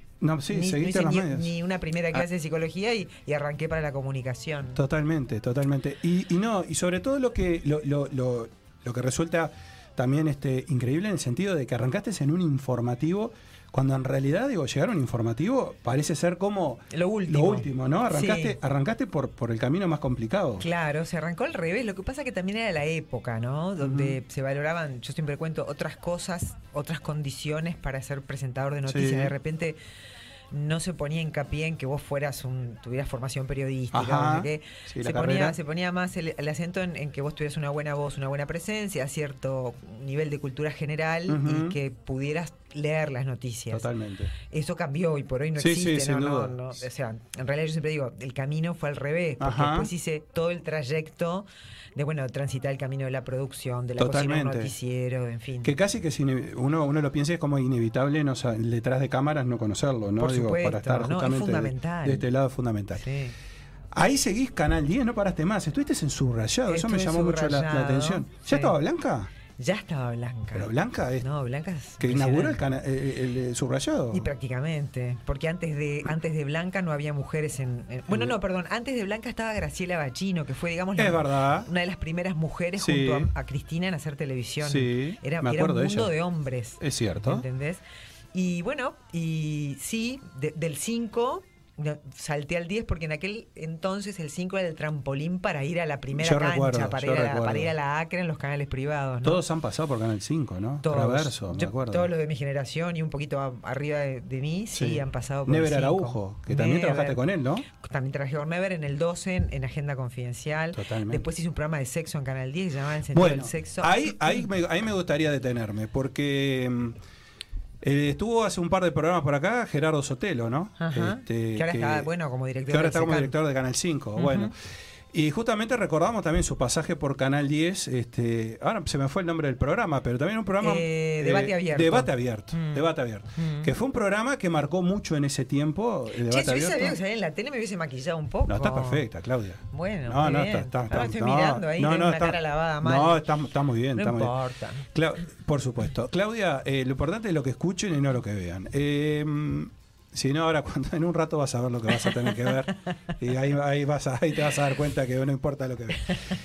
No, sí, ni, no seguiste hice los ni- medios. ni una Ah. primera clase de psicología y, y arranqué para la comunicación. Totalmente, totalmente. Y, y no, y sobre todo lo que lo, lo- lo- lo que resulta también este, increíble en el sentido de que arrancaste en un informativo, cuando en realidad, digo, llegar a un informativo parece ser como Lo último. lo último, ¿no? Arrancaste, Sí. arrancaste por, por el camino más complicado. Claro, se arrancó al revés. Lo que pasa que también era la época, ¿no? Donde se valoraban, yo siempre cuento, otras cosas, otras condiciones para ser presentador de noticias. Sí. De repente no se ponía hincapié en que vos fueras un, tuvieras formación periodística, Ajá. no sé qué. Sí, la se, carrera. ponía, se ponía más el, el acento en, en que vos tuvieras una buena voz, una buena presencia, cierto nivel de cultura general Ujú. y que pudieras leer las noticias Totalmente. eso cambió y por hoy no Sí, sí, existe. sin no, no, duda. no. O sea, en realidad yo siempre digo, el camino fue al revés, porque Ajá. después hice todo el trayecto de, bueno, transitar el camino de la producción, de la cocina Totalmente. de un noticiero, en fin. Que casi que si uno, uno lo piensa es como inevitable no, sa- detrás de cámaras no conocerlo, ¿no? Por digo, supuesto, para estar no, es justamente de- fundamental. de este lado es fundamental. Sí. Ahí seguís Canal 10, no paraste más. Estuviste en subrayado, eso me Estuve en llamó mucho la- la, Subrayado, atención. ¿Ya sí. estaba blanca? Ya estaba Blanca. Pero Blanca es No, Blanca es que inauguró el, impresionante. cana- eh, el, eh, subrayado. Y prácticamente, porque antes de antes de Blanca no había mujeres en, en- bueno no perdón antes de Blanca estaba Graciela Bachino que fue digamos la- Es verdad. una de las primeras mujeres Sí. junto a, a Cristina en hacer televisión Sí, era, me era acuerdo de un mundo ella. de hombres Es cierto. ¿entendés? y bueno y sí de- del 5 no, salté al 10 porque en aquel entonces el 5 era el trampolín para ir a la primera Yo cancha recuerdo, para, yo ir a la, recuerdo. para ir a la Acre en los canales privados ¿no? Todos han pasado por Canal 5, ¿no? Todos. Traverso, me Yo- acuerdo. Todos los de mi generación y un poquito a- arriba de, de mí, sí, Sí. han pasado por Never el cinco. Araujo, que también Never. trabajaste con él, ¿no? También trabajé con Never en el 12, en, en Agenda Confidencial. Totalmente. Después hice un programa de sexo en Canal 10 que se llamaba El sentido Bueno, del sexo. ahí, ahí, me, ahí me gustaría detenerme, porque mm, eh, estuvo hace un par de programas por acá Gerardo Sotelo, ¿no? Ajá. Este, que ahora está, bueno, como director que ahora del está como SECAN. director de Canal 5, bueno. Y justamente recordamos también su pasaje por Canal 10, este, ahora se me fue el nombre del programa, pero también un programa... Eh, Debate Abierto. Debate abierto, Mm. debate abierto. Mm. Que fue un programa que marcó mucho en ese tiempo, el Che, debate si hubiese abierto. sabido que Oh. salía en la tele me hubiese maquillado un poco. No, está perfecta, Claudia. Bueno, no, muy no, bien. está, está, Ahora está- estoy no, mirando ahí, no, tengo no, una está- cara lavada mal. No, está, está muy bien, No está muy bien. importa. Clau- por supuesto. Claudia, eh, lo importante es lo que escuchen y no lo que vean. Eh, si no, ahora cuando en un rato vas a ver lo que vas a tener que ver. Y ahí, ahí vas a- ahí te vas a dar cuenta que no importa lo que veas.